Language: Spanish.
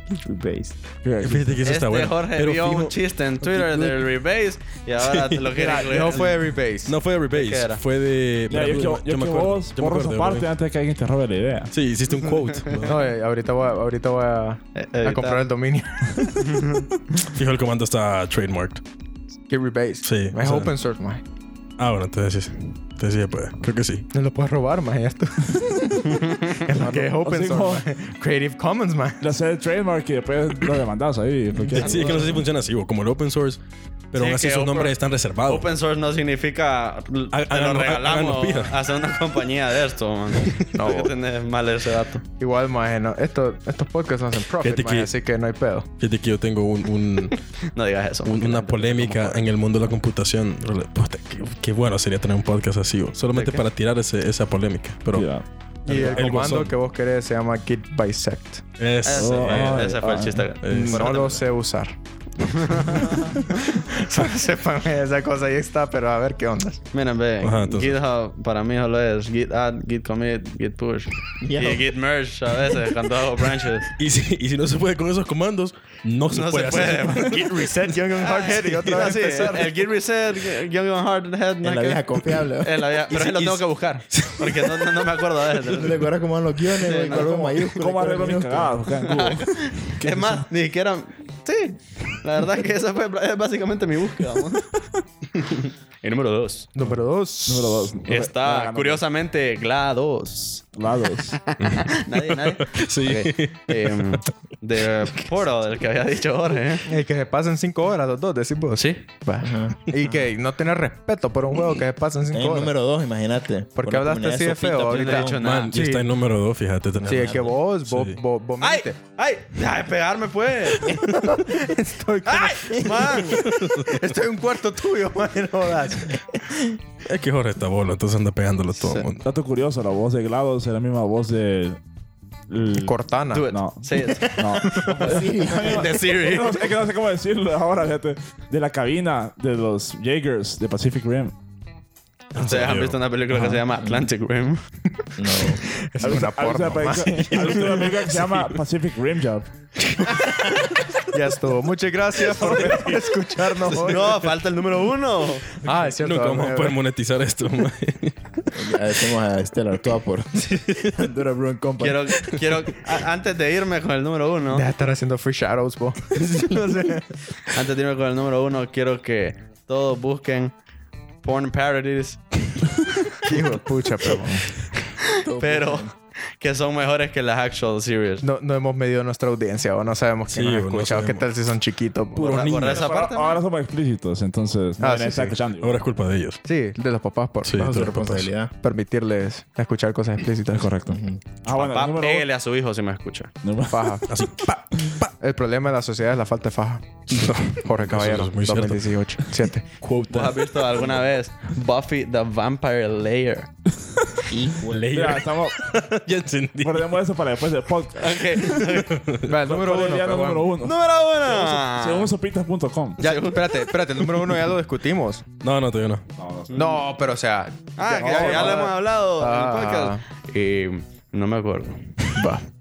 Fíjate que eso Este está bueno. Jorge pero vio fijo- un chiste en Twitter del Rebase y ahora te lo quiere incluir. No fue Rebase. No fue de Rebase, ¿Qué era? fue de. Ya, Mira, yo, yo, yo que vos yo me borras esa acuerdo, parte ah. güey. antes de que alguien te robe la idea. Sí, hiciste un quote. ¿no? No, eh, ahorita voy a, ahorita voy a, Eh, a ahorita. comprar el dominio. Fijo, el comando está trademarked. Git Rebase. Sí, Es o sea- open source, maje. Ah, bueno, entonces sí. Entonces sí, ya puede. Creo que sí. No lo puedes robar, maje, esto. es lo que es open Así source, maje. Creative Commons, maje. Le haces el trademark y después lo demandas ahí. porque- Sí, es que no sé si funciona así, o como el open source, pero Sí, aún así que sus open- nombres están reservados. Open source no significa l- Ha- te háganlo- lo háganlo, regalamos pija. hacer una compañía de esto, man. No. Hay que tener mal ese dato. Igual, maje, no. Esto, estos podcasts no hacen profit, Fíjate maje, que- así que no hay pedo. Fíjate que yo tengo un- un- No digas eso. un- una polémica en el mundo de la computación. pues, Puta, qué, qué bueno sería tener un podcast así, o solamente ¿De qué? para tirar ese- esa polémica. Pero Ya. Y el, el comando guasón. que vos querés se llama Git Bisect. Es. Ese, Oh, ese ay, fue el ay. chiste. Eh, no lo sé usar. Solo sepan esa cosa ahí está, pero a ver qué onda. Miren, ve, Ajá, entonces. GitHub para mí solo es git add, git commit, git push Ya. y git merge a veces cuando hago branches. Y si, y si no se puede con esos comandos, no se No puede se hacer. puede. Git Reset, Young and Ah, Hardhead y otra no, vez sí, empezar. El git reset, young on hard head. En la vieja confiable. En la vieja, pero si- ese lo y tengo si- que buscar porque no, no, no me acuerdo de ¿No te eso. acuerdas cómo van los guiones, güey? Con los mayúsculas, ¿Cómo con arreglo mis minúsculas. cagadas? acá en Google? Es más, ni siquiera. Sí, la verdad es que esa fue es básicamente mi búsqueda. El número 2 Número dos. Número dos. está curiosamente GLaDOS. Lados. Nadie, nadie. Sí. Ok. Em, de Portal, el que había dicho Jorge. ¿eh? El que se pasen cinco horas los dos, decís vos. Sí. Va. Y que no tenés respeto por un juego que se pasen En cinco el horas. número 2, imagínate. ¿Por qué la hablaste comunidad así de feo sofita, ahorita? plena. No he dicho nada. Man, Sí. ya está en número 2, fíjate. tenés Sí, es razón. que vos, vos, Sí. vos, vos ¡Ay! mente. ¡Ay! ¡Deja de pegarme, pues! Estoy, ¡Ay! ¡Man! estoy un cuarto tuyo, man, no jodas. Es que Jorge está bolo, entonces anda pegándolo a todo el mundo. Dato curioso, la voz de GLaDOS es la misma voz de... el- Cortana. Do it. No. Say it. No. De Siri. No sé- es que no sé cómo decirlo ahora, fíjate. De la cabina de los Jaegers de Pacific Rim. ¿Ustedes han visto una película que se llama Atlantic Rim? No. Es ¿Has visto- una has visto porno, la película- man. has visto una película que se llama Pacific Rim Job? Ya estuvo. Muchas gracias por escucharnos hoy. No, falta el número uno. Ah, es cierto. Nunca vamos a poder monetizar esto. man. Agradecemos a Stellar Toa por Honduras Brewing Company. Quiero, quiero, a- antes de irme con el número uno, Deja de estar haciendo free shadows, bo. antes de irme con el número uno, quiero que todos busquen porn parodies, Hijo de pucha, pero pero que son mejores que las actual series. no, no hemos medido nuestra audiencia o no sabemos quién Sí, nos bo, ha no escuchado. ¿Qué sabemos. tal si son chiquitos? bo? Puro Borra- niño. borra esa Ahora, parte. ahora somos explícitos, entonces no Ah, nadie sí, está sí. escuchando. Ahora es culpa de ellos. Sí, de los papás por Sí, bajo de su los papás. responsabilidad. Permitirles escuchar cosas explícitas. Correcto. Ah, bueno, Papá, el número pégale a su hijo si me escucha. uno- Faja. Así, pa, pa. El problema de la sociedad es la falta de faja. Jorge Caballero, es muy cierto. 2018. 7. ¿Vos has visto alguna vez Buffy the Vampire Layer? Mira, estamos, ya entendí. guardemos eso para después del podcast. Va, el número Ponle uno. ya el perdón. número uno. ¡Número Según uno! sopitas.com. Ya, espérate, espérate. El número uno ya lo discutimos. No, no, todavía no. No, pero o sea... Ah, que ya, ya lo hemos hablado Ah. en el podcast. Y no me acuerdo. Va.